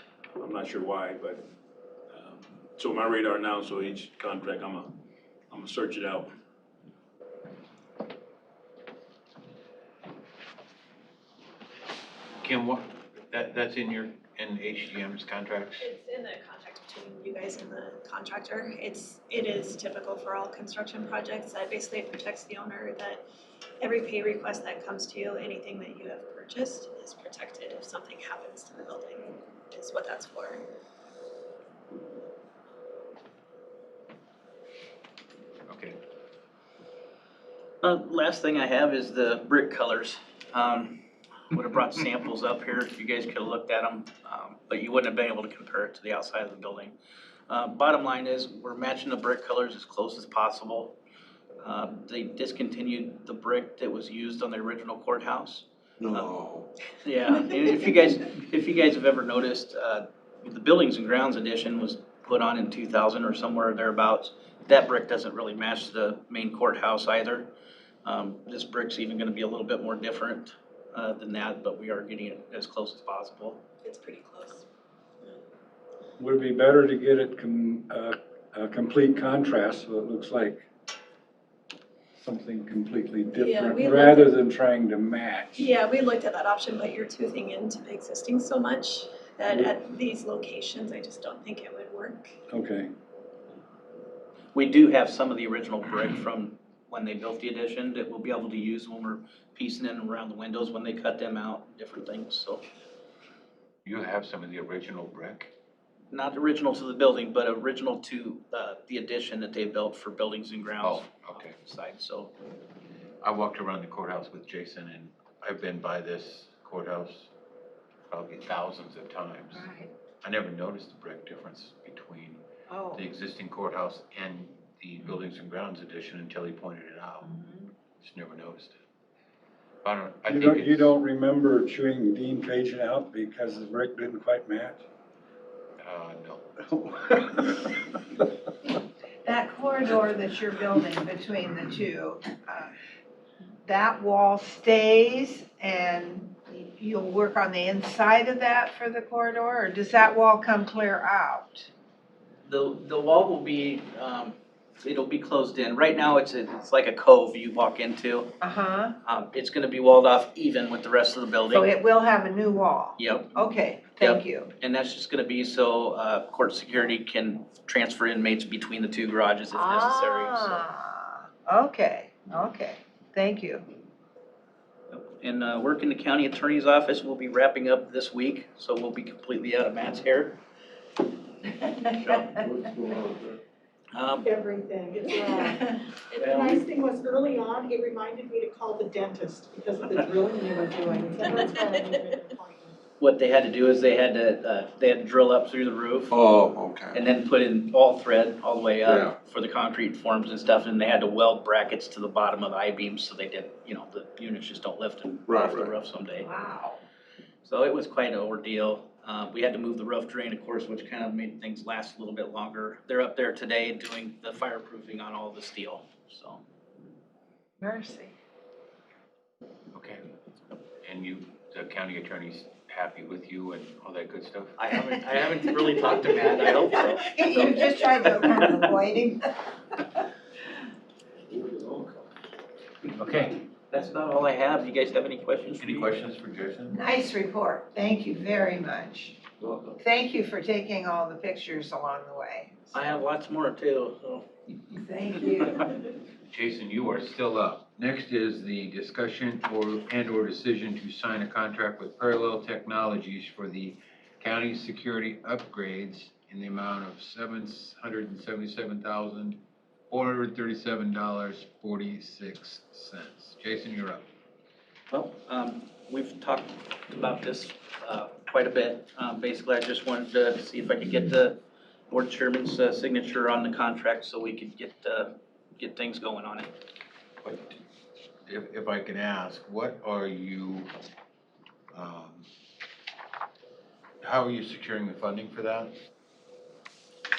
I'm not sure why, but, um, it's on my radar now, so each contract, I'm a, I'm gonna search it out. Kim, what, that, that's in your, in HGM's contracts? It's in the contract between you guys and the contractor. It's, it is typical for all construction projects that basically protects the owner that every pay request that comes to you, anything that you have purchased is protected if something happens to the building, is what that's for. Okay. Uh, last thing I have is the brick colors. Um, would have brought samples up here if you guys could have looked at them, um, but you wouldn't have been able to compare it to the outside of the building. Uh, bottom line is, we're matching the brick colors as close as possible. Uh, they discontinued the brick that was used on the original courthouse. No. Yeah, and if you guys, if you guys have ever noticed, uh, the Buildings and Grounds edition was put on in two thousand or somewhere thereabouts. That brick doesn't really match the main courthouse either. Um, this brick's even gonna be a little bit more different, uh, than that, but we are getting it as close as possible. It's pretty close. Would it be better to get it com, uh, a complete contrast, so it looks like something completely different, we looked rather at- than trying to match? Yeah, we looked at that option, but you're toothing into the existing so much that at these locations, I just don't think it would work. Okay, We do have some of the original brick from when they built the addition that we'll be able to use when we're piecing in around the windows, when they cut them out, different things, so. You have some of the original brick? not original to the building, but original to uh, the addition that they built for buildings and grounds. Oh, okay. Side, so, I walked around the courthouse with Jason and I've been by this courthouse probably thousands of times. Right, I never noticed the brick difference between oh. the existing courthouse and the Buildings and Grounds edition until he pointed it out. Mhm. Just never noticed it. I don't, I you think don't, it's. you don't remember chewing Dean Pageant out because the brick didn't quite match? Uh, no. That corridor that you're building between the two, uh, that wall stays and you'll work on the inside of that for the corridor? Or does that wall come clear out? the, the wall will be, um, it'll be closed in. Right now, it's, a- it's like a cove you walk into. Uh-huh, Um, It's gonna be walled off even with the rest of the so building. Oh, it will have a new wall? Yep, Okay, thank you. and that's just gonna be so uh, court security can transfer inmates between the two garages if necessary. so. Ah, Okay, okay, thank you. And uh, work in the county attorney's office will be wrapping up this week, so we'll be completely out of Matt's hair. Um, everything. It's, uh, The nice thing was early on, it reminded me to call the dentist because of the drilling they were doing. So that's why I made an appointment. what they had to do is they had to, uh, they had to drill up through the roof Oh, okay. and then put in all thread all the way Yeah. up for the concrete forms and stuff, and they had to weld brackets to the bottom of the I-beams so they did, you know, the units just don't lift and Right, off the right. roof someday. Wow. So it was quite an ordeal. Uh, we had to move the roof drain, of course, which kind of made things last a little bit longer. They're up there today doing the fireproofing on all the steel, so. Mercy. Okay. And you, the county attorney's happy with you and all that good stuff? I haven't, I haven't really talked to Matt, I hope so. You just tried to kind of avoid him. Okay. That's not all I have. You guys have any questions for me? Any questions for Jason? Nice report, thank you very much. Welcome. Thank you for taking all the pictures along the way. I have lots more too, so. Thank you. Jason, you are still up. Next is the discussion or, and/or decision to sign a contract with Parallel Technologies for the county security upgrades in the amount of seven hundred and seventy-seven thousand, four hundred and thirty-seven dollars, forty-six cents. Jason, you're up. Well, um, we've talked about this, uh, quite a bit. Um, basically, I just wanted to see if I could get the board chairman's, uh, signature on the contract so we could get, uh, get things going on it. But if, if I can ask, what are you, um, how are you securing the funding for that?